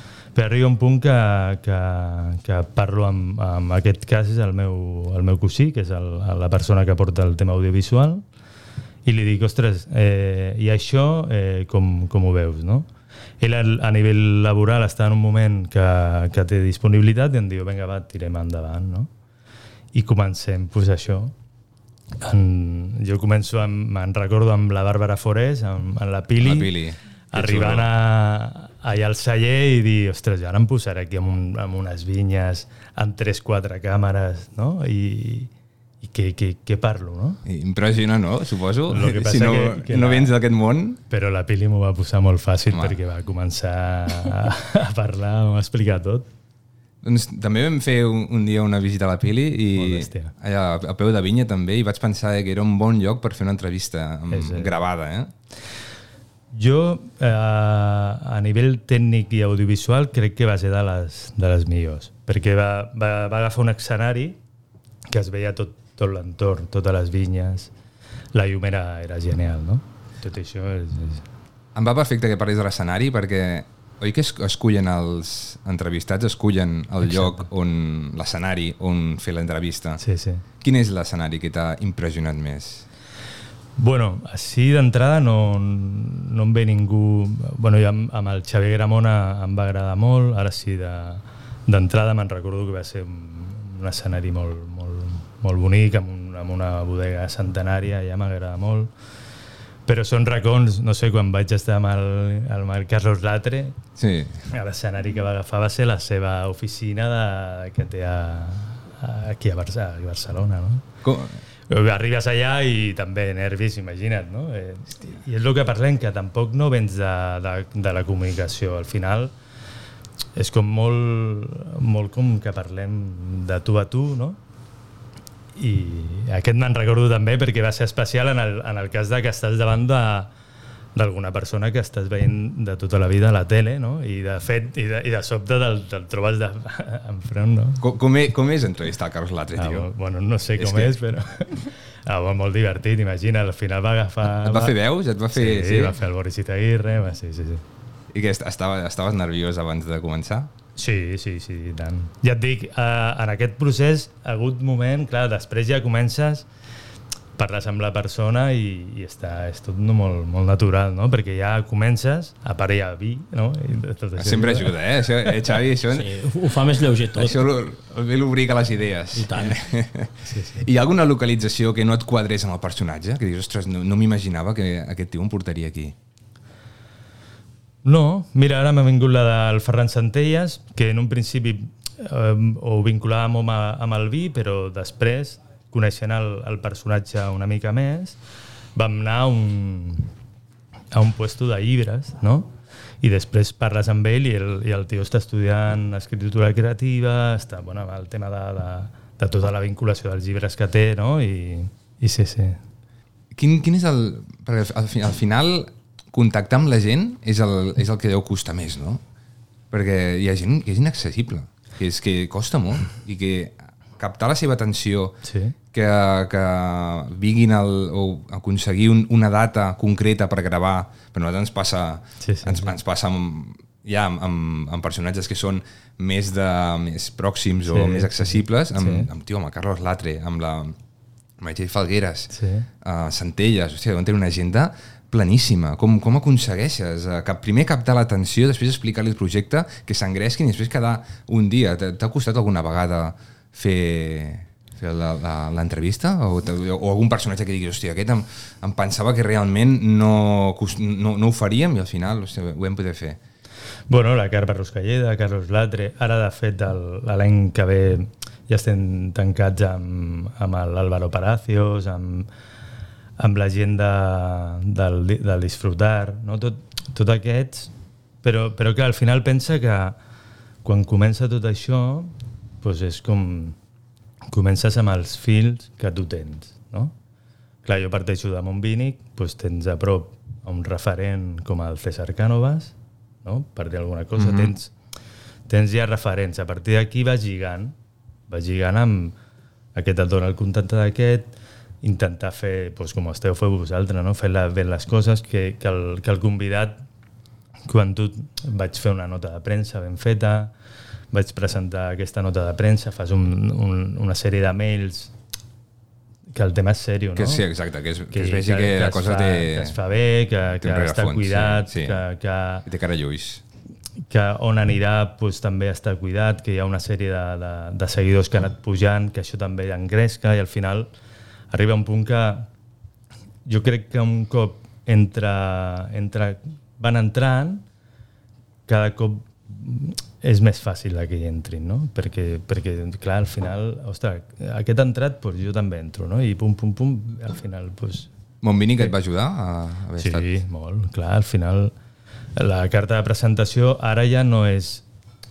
però arriba un punt que, que, que parlo amb, amb aquest cas és el meu, el meu cosí, que és el, la persona que porta el tema audiovisual, i li dic, ostres, eh, i això eh, com, com ho veus, no? Ell a, a nivell laboral està en un moment que, que té disponibilitat i em diu, vinga, va, tirem endavant, no? I comencem, doncs, pues, això, en, jo començo amb, me'n recordo amb la Bàrbara Forés, amb, amb la Pili, La Pili. Que arribant xulo. a, allà al celler i dir, ostres, ara em posaré aquí amb, un, amb unes vinyes, amb 3-4 càmeres, no? I, i què, què, què parlo, no? Impressiona, no?, suposo. Lo que passa si no, que- que no la- vens d'aquest món... Però la Pili m'ho va posar molt fàcil Home. Home. perquè va començar a, a parlar, m'ho va explicar tot. Doncs també vam fer un, un dia una visita a la Pili i Molt bèstia. allà, a peu de vinya també i vaig pensar eh, que era un bon lloc per fer una entrevista amb, És, eh. gravada, eh? Jo, eh, a nivell tècnic i audiovisual, crec que va ser de les, de les millors, perquè va, va, va agafar un escenari que es veia tot, tot l'entorn, totes les vinyes, la llum era, era genial, no? Tot això és... és... Em va perfecte que parlis de l'escenari perquè oi que es, escullen els entrevistats, escullen el Exacte. lloc on l'escenari on fer l'entrevista. Sí, sí. Quin és l'escenari que t'ha impressionat més? Bueno, així d'entrada no, no em ve ningú... Bueno, jo amb, amb el Xavier Gramona em va agradar molt, ara sí, de- d'entrada de, me'n recordo que va ser un, un escenari molt, molt, molt bonic, amb, un, amb una bodega centenària, ja m'agrada molt. Però són racons, no sé, quan vaig estar amb el, amb el Carlos Latre, Sí, l'escenari que va agafar va ser la seva oficina de, que té a, a, aquí a, Bar a Barcelona, no? Com, Arribes allà i també nervis, imagina't, no? Eh, I és el que parlem, que tampoc no vens de, de, de la comunicació. Al final és com molt, molt com que parlem de tu a tu, no? I aquest me'n recordo també perquè va ser especial en el, en el cas de que estàs davant de d'alguna persona que estàs veient de tota la vida a la tele, no? I de fet, i de, i de sobte te'l te trobes de, enfront, no? com, com, és, com és e, entrevistar el Carlos Latre, Ah, tio? bueno, no sé És com que- és, però... Ah, va, molt divertit, imagina, al final Ah, va agafar... Et va fer veus? Et va fer... Sí, sí, va fer el Boris Itaguirre, va, sí, sí, sí. I que est- estava, estaves nerviós abans de començar? Sí, sí, sí, i tant. Ja et dic, eh, en aquest procés ha hagut moment, clar, després ja comences a parlar amb la persona i, i està, és tot no, molt, molt natural, no? Perquè ja comences, a part hi ha vi, no? I tot això Sempre ajuda, eh? Això, eh, Xavi, això, sí, Sí, ho- ho fa més lleuger tot. això lo- el bé l'obriga les idees. I tant. Sí, sí. Hi ha alguna localització que no et quadrés en el personatge? Que dius, ostres, no, no m'imaginava que aquest tio em portaria aquí. No, mira, ara m'ha vingut la del Ferran Centelles, que en un principi eh, ho vinculàvem amb, a- amb el vi, però després, coneixent el, el personatge una mica més, vam anar a un, a un puesto de llibres, no? I després parles amb ell i el, i el tio està estudiant escritura creativa, està, bueno, amb el tema de, de, de tota la vinculació dels llibres que té, no? I, i sí, sí. Quin, quin és el... Perquè al, fi- al final contactar amb la gent és el, és el que deu costar més, no? Perquè hi ha gent que és inaccessible, que és que costa molt i que captar la seva atenció, Sí. que, que vinguin el, o aconseguir un, una data concreta per gravar, però a nosaltres ens passa, Sí, sí, ens, ens passa amb, ja amb, amb, amb personatges que són més de més pròxims sí, o més accessibles, amb, sí. amb, tio, amb el Carlos Latre, amb la Meritxell Falgueres, Sí. a Centelles, hòstia, deuen tenir una agenda planíssima. Com, com aconsegueixes? eh, Que primer captar l'atenció, després explicar-li el projecte, que s'engresquin i després quedar un dia. T'ha t'ha costat alguna vegada fer fer la- la- l'entrevista o, te- o algun personatge que digui hòstia, aquest em, em pensava que realment no, cos- no, no ho faríem i al final hòstia, ho hem poder fer Bueno, la Carme Ruscalleda, Carlos Latre, ara de fet el- l'any que ve ja estem tancats amb, amb l'Álvaro Palacios, amb, amb la gent de, del, di- del disfrutar, no? tot, tot aquests, però, però que al final pensa que quan comença tot això doncs és com comences amb els fils que tu tens, no? Clar, jo parteixo de Montbínic, doncs tens a prop a un referent com el César Cànovas, no? per dir alguna cosa, mm -hmm. tens, tens ja referents. A partir d'aquí vas lligant, vas lligant amb aquest et dona el contacte d'aquest, intentar fer, doncs, com esteu feu vosaltres, no? fer la, bé les coses, que, que, el, que el convidat, quan tu vaig fer una nota de premsa ben feta, vaig presentar aquesta nota de premsa, fas un, un, una sèrie de mails que el tema és seriós, no? que sí, exacte, que es, que, que es vegi que, que la es cosa fa, Que té, es fa bé, que, té que un està rerefons, sí, cuidat, sí. sí, sí. Que, que, que té cara lluís que on anirà pues, també està cuidat, que hi ha una sèrie de, de, de seguidors que han anat pujant, que això també engresca i al final arriba un punt que jo crec que un cop entre, entre van entrant, cada cop és més fàcil que hi entrin, no? Perquè, perquè clar, al final, ostres, aquest ha entrat, doncs jo també entro, no? I pum, pum, pum, al final, doncs, Montbini que et va ajudar a haver Sí, estat molt, clar, al final la carta de presentació ara ja no és